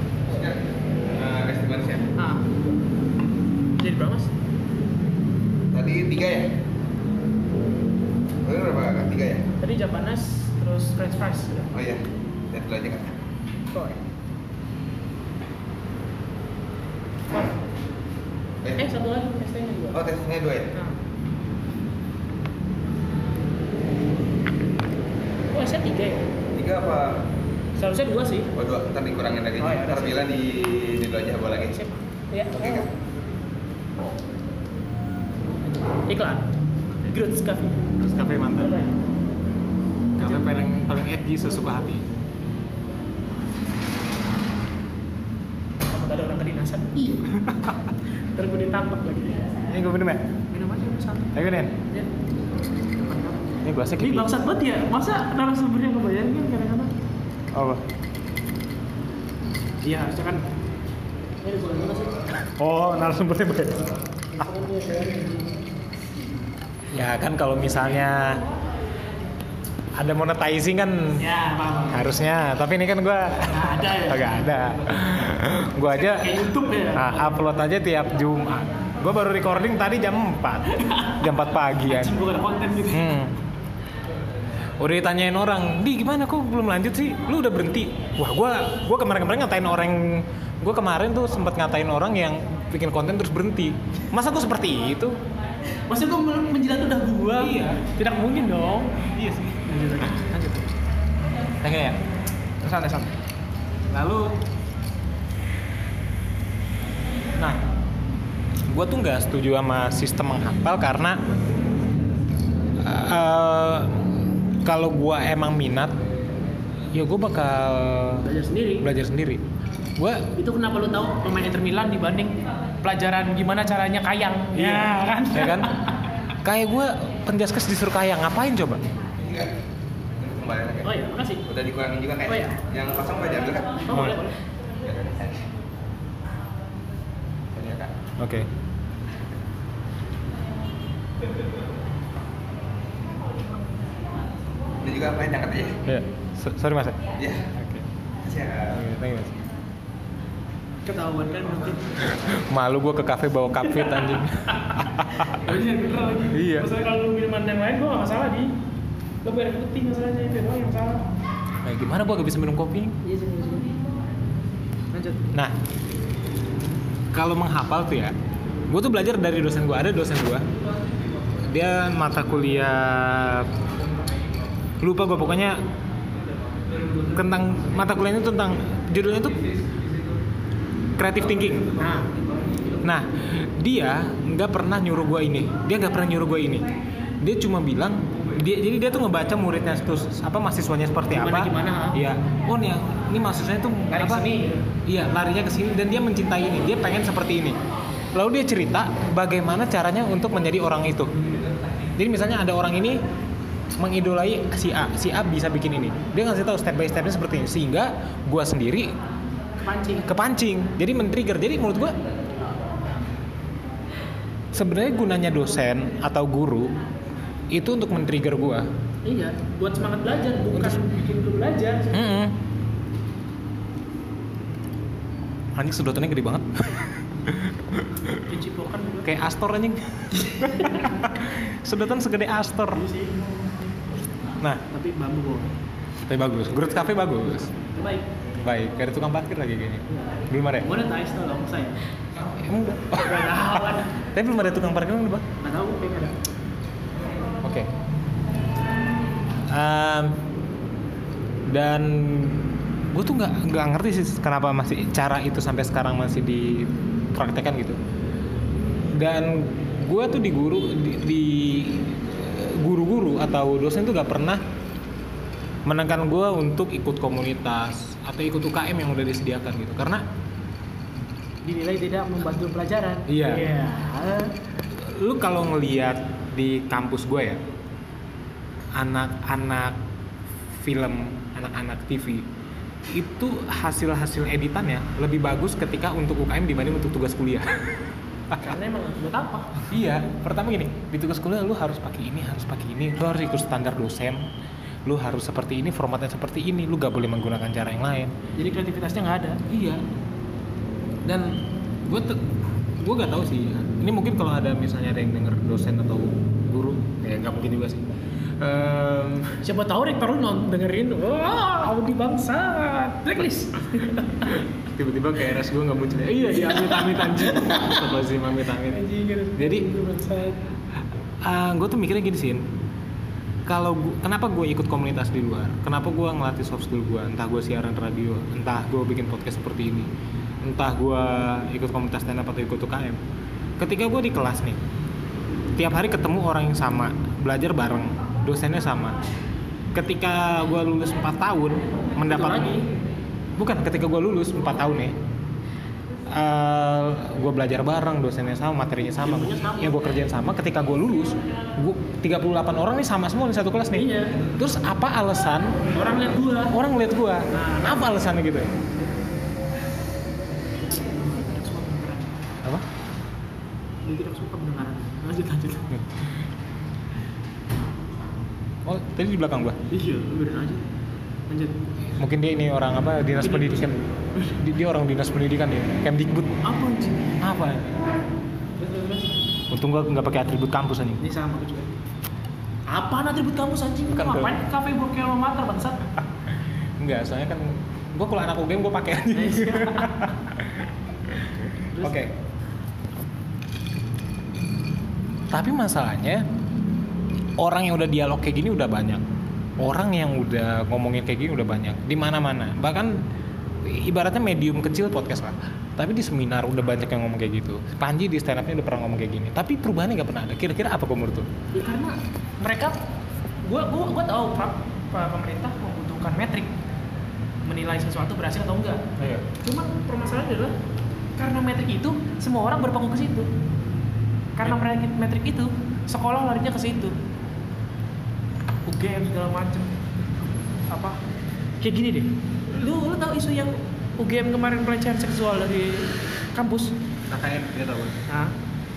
Nah, kasih gimana sih? ah. Jadi berapa mas? Tadi tiga ya? Tadi berapa kakak? Tiga ya? Tadi Japanas, terus French fries. Oh iya, lihat dulu aja kak. Four. Eh, Eh satu lagi ST-nya juga. oh tesnya dua ya? Nah. Saya tiga ya? Tiga apa? Seharusnya dua sih. Oh dua, ntar dikurangin lagi. Oh, iya, ntar bilang di di dulu aja boleh lagi. Sip. Ya. Oke kak. Iklan. Groots Coffee. kafe mantap Apa ya? kafe paling paling edgy sesuka hati Takut ada orang kedinasan. Iya. Ntar gue ditangkap lagi. ini gue minum ya Minum aja santai. ayo nih Ya. Ini gue asik Ini bangsat banget ya. Masa narasumbernya kebayang kan kadang-kadang. apa Iya harusnya kan. Ini di mana sih? oh narasumbernya baik ya kan kalau misalnya ada monetizing kan Ya, paham. harusnya tapi ini kan gue Nggak ada ya. agak ada gue aja YouTube ya. ah, upload aja tiap Jumat gue baru recording tadi jam 4 jam 4 pagi ya Anjing gue ada konten gitu. hmm. Udah ditanyain orang di gimana? Kok belum lanjut sih? Lu udah berhenti? Wah gue gua kemarin-kemarin ngatain orang gue kemarin tuh sempat ngatain orang yang bikin konten terus berhenti. Masa gue seperti itu? Maksudnya gue menjilat udah gua. Iya. Tidak mungkin dong. iya sih. Lanjut lagi lanjut. Oke ya. Santai santai. lalu? Nah gue tuh nggak setuju sama sistem menghafal karena eh, kalau gue emang minat ya gue bakal Belajar sendiri. belajar sendiri gue Itu kenapa lu tahu pemain Inter Milan dibanding pelajaran gimana caranya kayang? Ya kan? ya kan kayak gue penjaskes disuruh kaya ngapain coba Enggak. Oh iya, makasih. Udah dikurangin juga kayak. Oh, iya. Yang kosong apa diambil kak? Oh, boleh, boleh. Ya, udah. Ini juga apa yang diangkat aja? ya So- sorry mas ya Iya. oke Siap. Oke, thank you, Mas. Ketahuan kan mungkin. malu gue ke kafe bawa kapfit anjing Iya, bener lagi. Iya. Masalah kalau lu minuman yang lain gua gak masalah di. Lu bayar putih masalahnya itu doang yang salah. nah, gimana gue gak bisa minum kopi Iya iya. Lanjut. Nah, kalau menghafal tuh ya, gue tuh belajar dari dosen gue. Ada dosen gue, dia mata kuliah lupa gue pokoknya tentang mata kuliahnya tentang judulnya tuh creative thinking. Nah, Nah, dia nggak pernah nyuruh gue ini. Dia nggak pernah nyuruh gue ini. Dia cuma bilang dia jadi dia tuh ngebaca muridnya terus apa mahasiswanya seperti Gimana, apa. gimana? Iya. Oh nih, ini mahasiswanya tuh Lari apa? sini. Iya, larinya ke sini dan dia mencintai ini. Dia pengen seperti ini. Lalu dia cerita bagaimana caranya untuk menjadi orang itu. Jadi misalnya ada orang ini mengidolai si A, si A bisa bikin ini. Dia ngasih tahu step by stepnya seperti ini sehingga gua sendiri pancing. kepancing jadi men-trigger jadi menurut gua sebenarnya gunanya dosen atau guru itu untuk men-trigger gua Iya, buat semangat belajar, bukan bikin lu belajar. Mm-mm. anjing sedotannya gede banget Kayak Astor anjing sedotan segede Astor Iya. Nah Tapi bambu bohong. tapi bagus Groot Cafe bagus Terbaik. baik kayak ada tukang parkir lagi kayaknya belum ada ya? Monetize tolong saya. emang udah tahu tapi belum ada tukang parkir belum Bang? Gak tahu kayaknya ada. Oke. Em, dan gue tuh nggak nggak ngerti sih kenapa masih cara itu sampai sekarang masih dipraktekkan gitu. Dan gue tuh di guru di, di guru-guru atau dosen tuh gak pernah menekan gue untuk ikut komunitas atau ikut UKM yang udah disediakan gitu karena Dinilai tidak membantu pelajaran. Iya. Iya. lu kalau ngeliat di kampus gue ya anak-anak film anak-anak TV itu hasil-hasil editannya lebih bagus ketika untuk UKM dibanding untuk tugas kuliah. karena emang buat apa iya, pertama gini, di tugas kuliah lu harus pakai ini, harus pakai ini, lu harus ikut standar dosen, lu harus seperti ini, formatnya seperti ini, lu gak boleh menggunakan cara yang lain. jadi kreativitasnya nggak ada Iya. Dan gue tuh gue gak tahu sih. Ini mungkin kalau ada misalnya ada yang denger dosen atau guru, ya nggak mungkin juga sih. Em, siapa tahu lu non dengerin wah Audi bangsa blacklist tiba-tiba kayak res gue nggak muncul. Iya, iya, amit amit anjing. Sih amit amit? Jadi gue tuh mikirnya gini sih. Kalau kenapa gue ikut komunitas di luar? Kenapa gue ngelatih soft skill gue? Entah gue siaran radio, entah gue bikin podcast seperti ini, entah gue ikut komunitas stand up atau ikut UKM. Ketika gue di kelas nih, tiap hari ketemu orang yang sama, belajar bareng, dosennya sama. Ketika gue lulus 4 tahun, mendapat lagi. bukan ketika gue lulus 4 tahun ya, eh gue belajar bareng, dosennya sama, materinya sama, sama. yang gue kerjain sama. Ketika gue lulus, gue 38 orang nih sama semua di satu kelas nih. Iya. Terus apa alasan orang lihat gua orang ngeliat gue? Nah, apa alasannya gitu? ya? Apa? dia tidak suka mendengaran lanjut lanjut tadi di belakang gue. iya biarin aja lanjut Mungkin dia ini orang apa? Dinas Ini- pendidikan. Di- Dia orang dinas pendidikan ya. Kemdikbud. apa anjing Apa? Untung gue nggak pakai atribut kampus anjing. ini sama juga apaan atribut kampus anjing Bukan, ngapain kafe mater bangsat Enggak, soalnya kan gue kalau anak UGM gue pakai anjing. Oke. Tapi masalahnya orang yang udah dialog kayak gini udah banyak. Orang yang udah ngomongin kayak gini udah banyak di mana-mana. Bahkan ibaratnya medium kecil podcast lah. Tapi di seminar udah banyak yang ngomong kayak gitu. Panji di stand up-nya udah pernah ngomong kayak gini. Tapi perubahannya nggak pernah ada. Kira-kira apa menurut lu? ya karena mereka gua gua gua tahu Pak, pemerintah membutuhkan metrik menilai sesuatu berhasil atau enggak Ayo. cuma permasalahannya adalah karena metrik itu semua orang berpaku ke situ karena metrik, metrik itu sekolah larinya ke situ UGM segala macem apa kayak gini deh lu lu tahu isu yang UGM kemarin pelecehan seksual dari kampus KKN dia tahu. Nah,